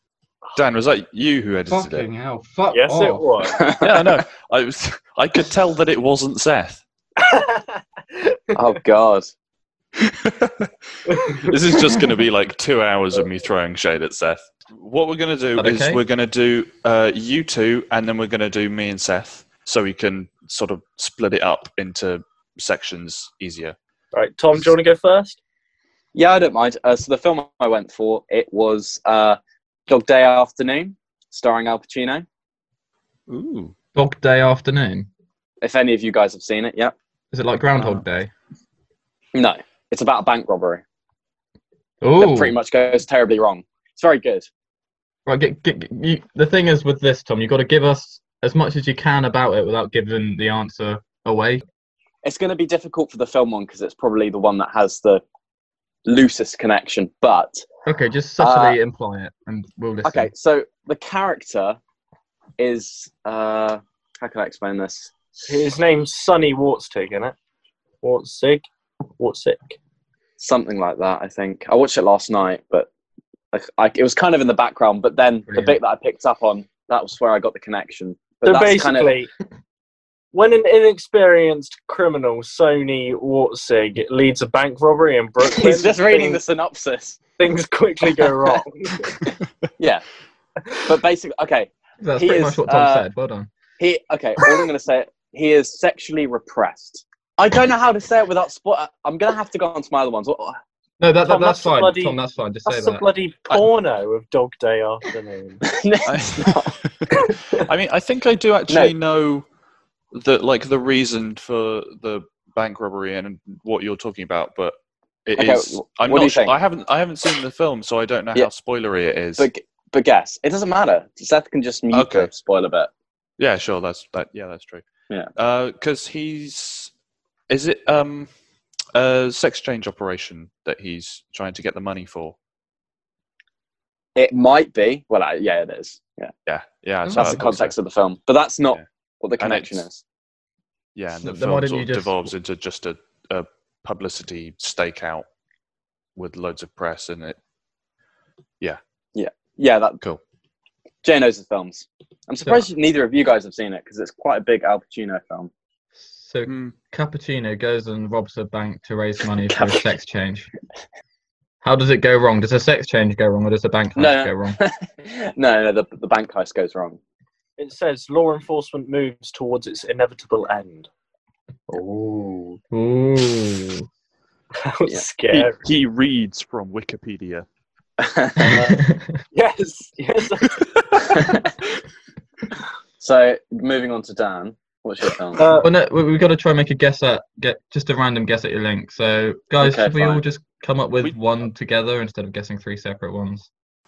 Dan, was that you who edited Fucking it? hell! Fuck Yes, off. it was. Yeah, I know. I was. I could tell that it wasn't Seth. oh God. this is just going to be like two hours of me throwing shade at Seth. What we're going to do That is okay? we're going to do uh, you two, and then we're going to do me and Seth, so we can sort of split it up into sections easier. All right, Tom, do you want to go first? Yeah, I don't mind. Uh, so the film I went for it was uh, Dog Day Afternoon, starring Al Pacino. Ooh. Dog Day afternoon. If any of you guys have seen it, yeah. Is it like Groundhog Day? No, it's about a bank robbery Oh, that pretty much goes terribly wrong. It's very good. right. Get, get, get- you, the thing is with this, Tom, you've got to give us as much as you can about it without giving the answer away. It's going to be difficult for the film one because it's probably the one that has the loosest connection. But Okay, just subtly imply it, and we'll listen. okay, so the character is uh, how can I explain this? His name's Sonny Wartzig, isn't it? Wartzig, Wartzig. Something like that, I think. I watched it last night, but like, I, it was kind of in the background. But then Brilliant. the bit that I picked up on, that was where I got the connection. But So that's basically, kind of when an inexperienced criminal, Sony Wartzig, leads a bank robbery in Brooklyn, he's just reading the things, synopsis. things quickly go wrong. Yeah, but basically, okay, That's He pretty is, much what Tom uh, said. Well done. he okay. All I'm gonna say, he is sexually repressed. I don't know how to say it without spot. I'm gonna have to go on to my other ones. Oh, No, that, that, Tom, that's, that's a fine. bloody- Tom, that's fine. Just say That's a that. bloody porno of Dog Day Afternoon. I, I mean, I think I do actually know that, like, the reason for the bank robbery and what you're talking about, but It Okay, is- wh- I'm what do not you sure. think? I haven't. I haven't seen the film, so I don't know Yeah. how spoilery it is. But g- but guess it doesn't matter. Seth can just mute Okay. the spoiler bit. yeah, sure. That's that. Yeah, that's true. Yeah. Because he's is it um a sex change operation that he's trying to get the money for? It might be. Well, I, yeah, it is. Yeah, Yeah, yeah. so that's I the thought so. context of the film, but that's not Yeah. what the And connection it's- is. Yeah, and the Then why film didn't sort you of just- devolves into just a, a publicity stakeout with loads of press, and it Yeah, that cool. Jay knows his films. I'm surprised neither of you guys have seen it because it's quite a big Al Pacino film. So Mm. Cappuccino goes and robs a bank to raise money for a Cappuccino. sex change. How does it go wrong? Does a sex change go wrong, or does the bank heist No, no. go wrong? no, no, the, the bank heist goes wrong. It says law enforcement moves towards its inevitable end. Oh, Ooh. That Yeah. was scary. He, he reads from Wikipedia. yes, yes. so moving on to Dan, what's your film? Uh, well, no, we- we've got to try and make a guess at get just a random guess at your link. So, guys, Okay, should we all fine. just come up with We- one together instead of guessing three separate ones?